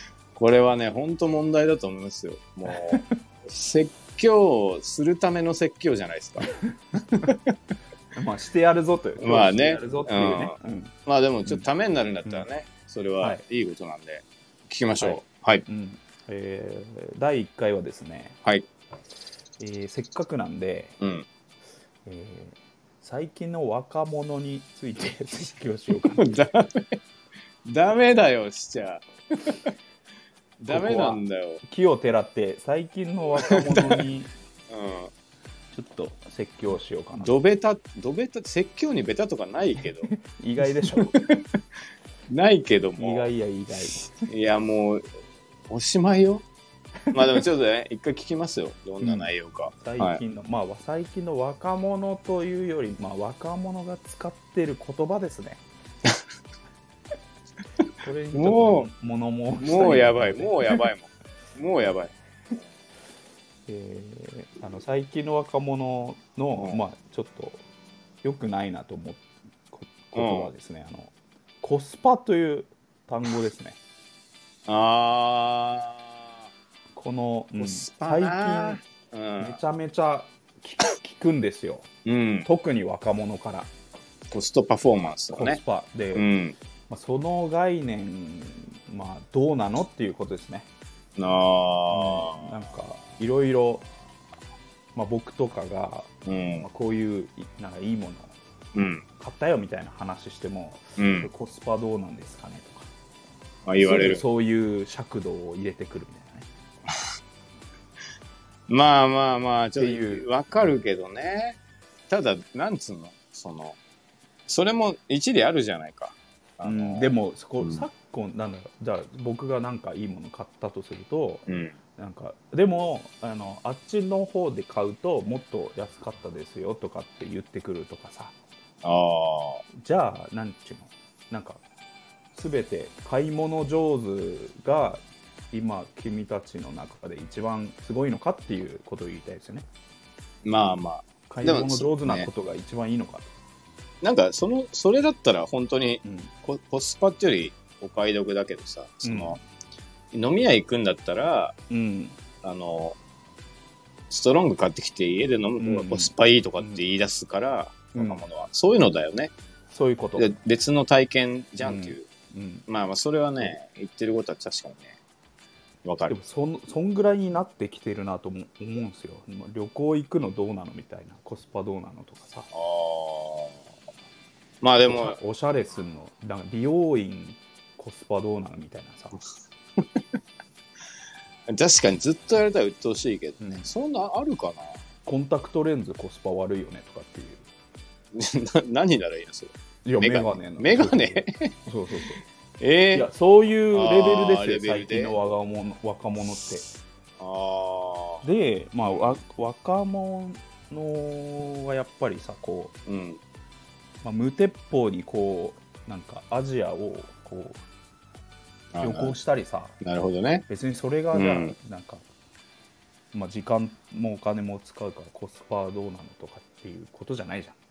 これはね、ほんと問題だと思いますよ。も う、説教をするための説教じゃないですか。まあしてやるぞという。まあねしてやるぞっていうね。うんまあでも、ちょっとためになるんだったらね、それははいいいことなんで、聞きましょう。はい。うんえー第1回はですね、はい。えーせっかくなんで、うん。えー最近の若者について説教しようかな。 ダメ。ダメだよ、しち ゃ。ダメなんだよ。木をてらって最近の若者にうん。 ちょっと説教しようかな。どべた、どべた、説教にベタとかない けど、意外で しょないけども。意外や意外。いや、もう、おしまいよ。まあでもちょっとね、一回聞きますよ。どんな内容 か。は最い。近の、まあ最近の若者というより、まあ若者が使ってる言葉です ね。これにちょっとも物申したもうやばい、なともうやばいもん。もうやばい。えーあの最近の若者の、うんまあちょっと良くないなと思うこことはですね、あのコスパという単語ですねあこの、うんコスパ最近なー。うめんちゃめちゃ聞聞くんですようん、特に若者からコストパフォーマンスコだスね。パで、うん。まあ、その概念まあどうなのっていうことですねなんあかいろいろまあ僕とかが、あ。うんまあ、。こういういなんかいいものうん。買ったよみたいな話しても、うん。コスパどうなんですかねとかまあ言われるすぐ。そういう尺度を入れてくるみたいなねまあまあまあ、ちょってっいと、わかるけどね。ただ、なんつうのその、それも一理あるじゃないか。あのうんで、もそこ、うん昨今なんだろうじゃあ僕がなんかいいもの買ったとするとうん。なんかでもあのあっちの方で買うともっと安かったですよとかって言ってくるとかさああ。じゃあなんちゅうのなんか全て買い物上手が今君たちの中で一番すごいのかっていうことを言いたいですよねまあま買い物上手なことが一番いいのかあなんかそのそれだったら本当にと、うんココスパってよりお買い得だけどさその、飲み屋行くんだったらうん、あのストロング買ってきて家で飲む方うんがコスパいいとかって言い出すから、うん若者はそういうのだよねそういうこと。で別の体験じゃんっていう、うんまあまあそれはね言ってることは確かにねわかでるもそんそんぐらいになってきてるなとも思うんですよ。まあ旅行行くのどうなのみたいな、コスパどうなのとかさ。ああまあでおしもゃおしゃれすんの、なんか美容院コスパどうなのみたいなさ。確かにずっとやれたら鬱陶しいけどね、うんそんなあるかな コンタクトレンズコスパ悪いよねとかっていう。な何ならいいのそれ。いや、メメガガネの。メガネそうそうそう。 えいや、そういうレあーベルでレすベよ、最ルで近の若者若者って。ああ。で、まあ、わ若者はやっぱりさ、こう、うん。まあ、無鉄砲にこうなんかアジアをこう旅行したりさなるほどね。別にそれがじゃあ、うんなんか、まあ、時間もお金も使うからコスパはどうなのとかっていうことじゃないじゃん。